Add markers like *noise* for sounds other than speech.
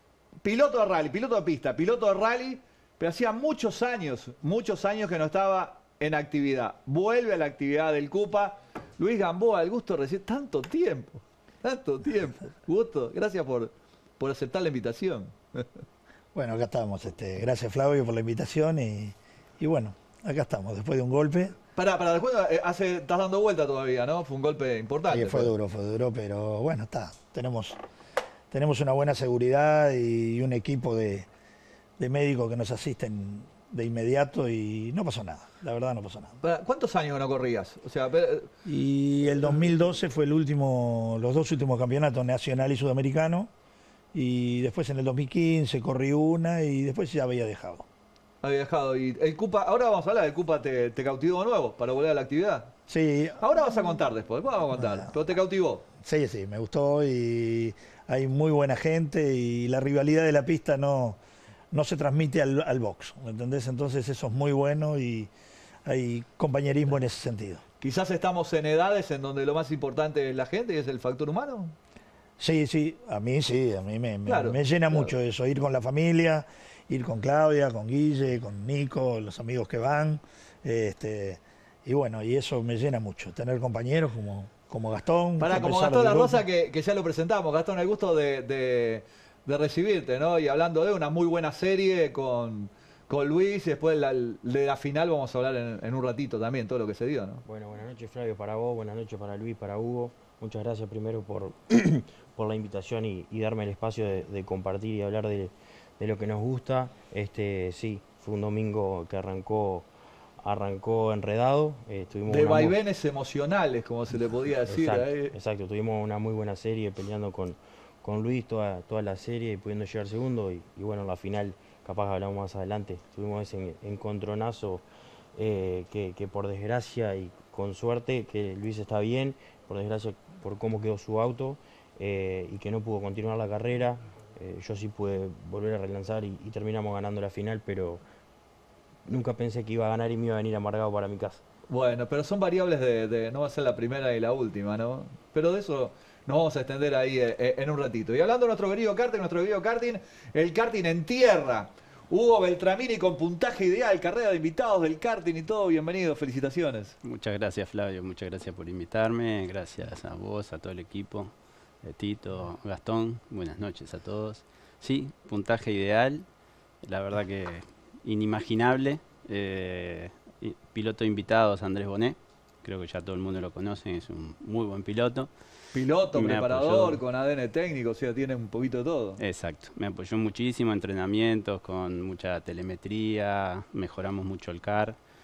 piloto de rally, piloto de pista, piloto de rally, pero hacía muchos años, muchos años que no estaba en actividad. Vuelve a la actividad del CUPA. Luis Gamboa, el gusto recibir tanto tiempo, tanto tiempo. Gusto, gracias por, por aceptar la invitación. *laughs* Bueno, acá estamos. Este, gracias Flavio por la invitación y, y bueno, acá estamos, después de un golpe. Para, para después, eh, hace, estás dando vuelta todavía, ¿no? Fue un golpe importante. Sí, fue duro, fue duro, pero bueno, está. Tenemos, tenemos una buena seguridad y un equipo de, de médicos que nos asisten de inmediato y no pasó nada, la verdad no pasó nada. ¿Cuántos años no corrías? O sea, y el 2012 fue el último, los dos últimos campeonatos nacional y sudamericano y después en el 2015 corrí una y después ya había dejado. Había dejado. Y el Cupa, ahora vamos a hablar, ¿el Cupa te, te cautivó de nuevo para volver a la actividad? Sí. Ahora vas a contar después, después vamos a contar, pero te cautivó. Sí, sí, me gustó y hay muy buena gente y la rivalidad de la pista no, no se transmite al, al box, ¿me entendés? Entonces eso es muy bueno y hay compañerismo en ese sentido. Quizás estamos en edades en donde lo más importante es la gente y es el factor humano. Sí, sí, a mí sí, a mí me, me, me llena mucho eso, ir con la familia, ir con Claudia, con Guille, con Nico, los amigos que van. Este, y bueno, y eso me llena mucho, tener compañeros como, como Gastón. Para, como Gastón La Rosa, que, que, ya lo presentamos. Gastón, el gusto de, de, de, recibirte, ¿no? Y hablando de una muy buena serie con, con Luis, y después la, de la final vamos a hablar en, en, un ratito también, todo lo que se dio, ¿no? Bueno, buenas noches Flavio para vos, buenas noches para Luis, para Hugo. Muchas gracias primero por, *coughs* por la invitación y, y, darme el espacio de, de compartir y hablar de, de, lo que nos gusta. Este, sí, fue un domingo que arrancó, arrancó enredado. Eh, de vaivenes emocionales, como se le podía decir. Exacto, eh. exacto, tuvimos una muy buena serie peleando con, con Luis toda, toda la serie y pudiendo llegar segundo. Y, y bueno, la final, capaz hablamos más adelante, tuvimos ese encontronazo eh, que, que por desgracia y con suerte, que Luis está bien, por desgracia por cómo quedó su auto eh, y que no pudo continuar la carrera. Eh, yo sí pude volver a relanzar y, y, terminamos ganando la final, pero nunca pensé que iba a ganar y me iba a venir amargado para mi casa. Bueno, pero son variables de, de no va a ser la primera y la última, ¿no? Pero de eso nos vamos a extender ahí eh, en un ratito. Y hablando de nuestro querido karting, nuestro querido karting, el karting en tierra. Hugo Beltramini con puntaje ideal, carrera de invitados del karting y todo. Bienvenido, felicitaciones. Muchas gracias, Flavio. Muchas gracias por invitarme. Gracias a vos, a todo el equipo. Tito, Gastón. Buenas noches a todos. Sí, puntaje ideal. La verdad que inimaginable. Eh, piloto de invitados, Andrés Bonet. Creo que ya todo el mundo lo conoce. Es un muy buen piloto. Piloto, me preparador, apoyó. con ADN técnico, o sea, tiene un poquito de todo. Exacto, me apoyó muchísimo, entrenamientos con mucha telemetría, mejoramos mucho el CAR,